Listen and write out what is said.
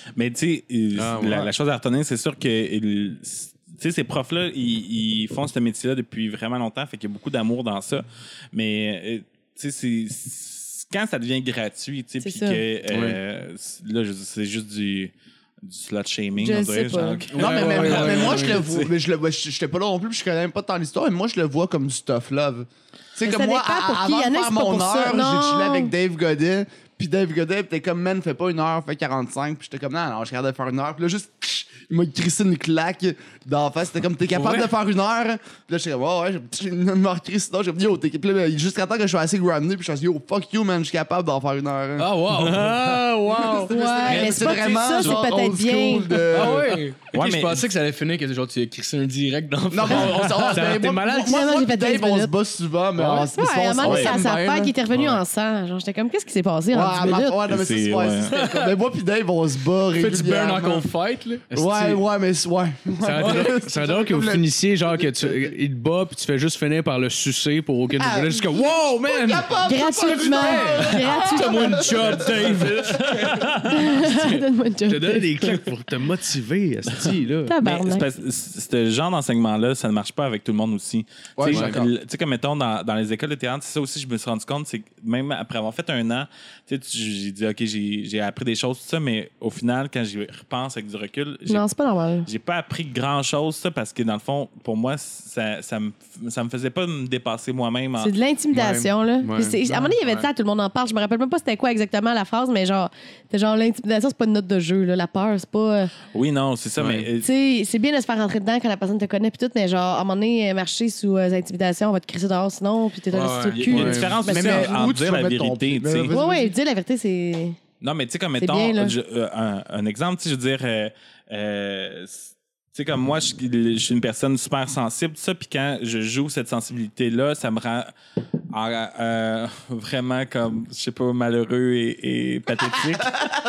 Mais tu sais, euh, Ah, la, ouais. la chose à retenir, c'est sûr que il- tu sais, ces profs-là, ils, ils font ce métier-là depuis vraiment longtemps, fait qu'il y a beaucoup d'amour dans ça. Mais euh, tu sais, c'est- c'est- quand ça devient gratuit, tu sais, C'est puis que ça. euh, c'est- là, je- c'est juste du, du slut shaming, Je on le dirait. sais pas. genre, Non, mais, mais- mais ouais, ouais, moi, ouais, je le vois. Mais je le vois. je- J'étais pas là non plus, puis je connais même pas tant l'histoire, mais moi, je le vois comme du tough love. Tu sais, Mais comme ça moi, dépend à- pour qui. avant Il y en de a qui faire sont pas mon pour ça. heure, j'ai chillé Non. avec Dave Godet, puis Dave Godet, puis t'es comme, man, fais pas une heure, fais 45, puis j'étais comme, non, non, je regarde de faire une heure, puis là, juste, psh, il m'a crissé une claque d'en face, c'était comme, t'es capable Ouais. de faire une heure, puis là, j'étais comme, ouais, ouais, j'ai une heure crissé, sinon, j'ai dit, yo, t'es capable, Puis là, jusqu'à temps que je sois assez grindé, puis je suis dit, yo, fuck you, man, je suis capable d'en faire une heure. Ah, wow! Ah, wow! Ouais, mais c'est pas ça, c'est genre, peut-être old bien. school de- Ah ouais! Ok, Ouais, je mais- pensais que ça allait finir que genre, tu as crissé un direct dans le Non, mais on, on, on, T'as- ben, t'es moi- malade. Moi, moi, Finalement, j'ai puis fait Dave, 15 on se minutes. bat souvent, mais on se Ouais, on à un se- moment on donné, s'aime c'est à sa bien, fête là. qui était revenu en sang. Genre, j'étais comme, qu'est-ce qui s'est passé Ouais, en à 10 ma- minutes? ouais, non, mais C'est- c'est ouais, ouais. c'est comme- Mais moi puis Dave, on se bat Fait du burn régulièrement. encore fight, là. Ouais, ouais, mais c'est- ouais. C'est un drôle- c'est un drôle que vous Comme le- finissiez, genre, que tu, il te bat, puis tu fais juste finir par le sucer pour aucune Ah. raison. Juste que, wow, man! Gratuitement. Gratuitement. Donne-moi une job, Dave! Donne-moi une job. Je te donne des claques pour te motiver, Asti, là. Mais c'est Tabarnak. parce que c- ce genre d'enseignement-là, ça ne marche pas avec tout le monde aussi. Ouais, tu je sais, suis d'accord. le- tu sais, comme mettons, dans, dans les écoles de théâtre, c'est ça aussi, je me suis rendu compte, c'est que même après avoir fait un an, tu sais, tu- j'ai dit, OK, j'ai j'ai appris des choses, tout ça, mais au final, quand j'y repense avec du recul, j'ai Non, c'est pas normal. j'ai pas appris grand chose, ça, parce que dans le fond, pour moi, ça, ça, me, f- ça me faisait pas me dépasser moi-même. en- C'est de l'intimidation, là. Ouais. Puis c'est- à un moment donné, il y avait de ça, tout le monde en parle. Je me rappelle même pas c'était quoi exactement la phrase, mais genre, c'était genre l'intimidation, c'est pas une note de jeu, là. La peur, c'est pas. euh, Oui, non, c'est ça, Ouais. mais. euh, Tu sais, c'est bien de se faire rentrer dedans quand la personne te connaît, puis tout, mais genre, à un moment donné, euh, marcher sous euh, intimidation, on va te crisser dehors sinon, puis t'es dans Ouais, le ouais. cul. Il y a une là. différence Mais même c'est- en où tu dire vas la mettre ton vérité. pied, tu sais. là, Ouais, ouais, dis la vérité, c'est. Non, mais tu sais, comme C'est mettons, bien, là. je- euh, un, un exemple, tu sais, je veux dire, euh, euh, s- tu sais, comme moi, je, je suis une personne super sensible, tout ça, puis quand je joue cette sensibilité-là, ça me rend en- euh, vraiment comme, je sais pas, malheureux et, et pathétique.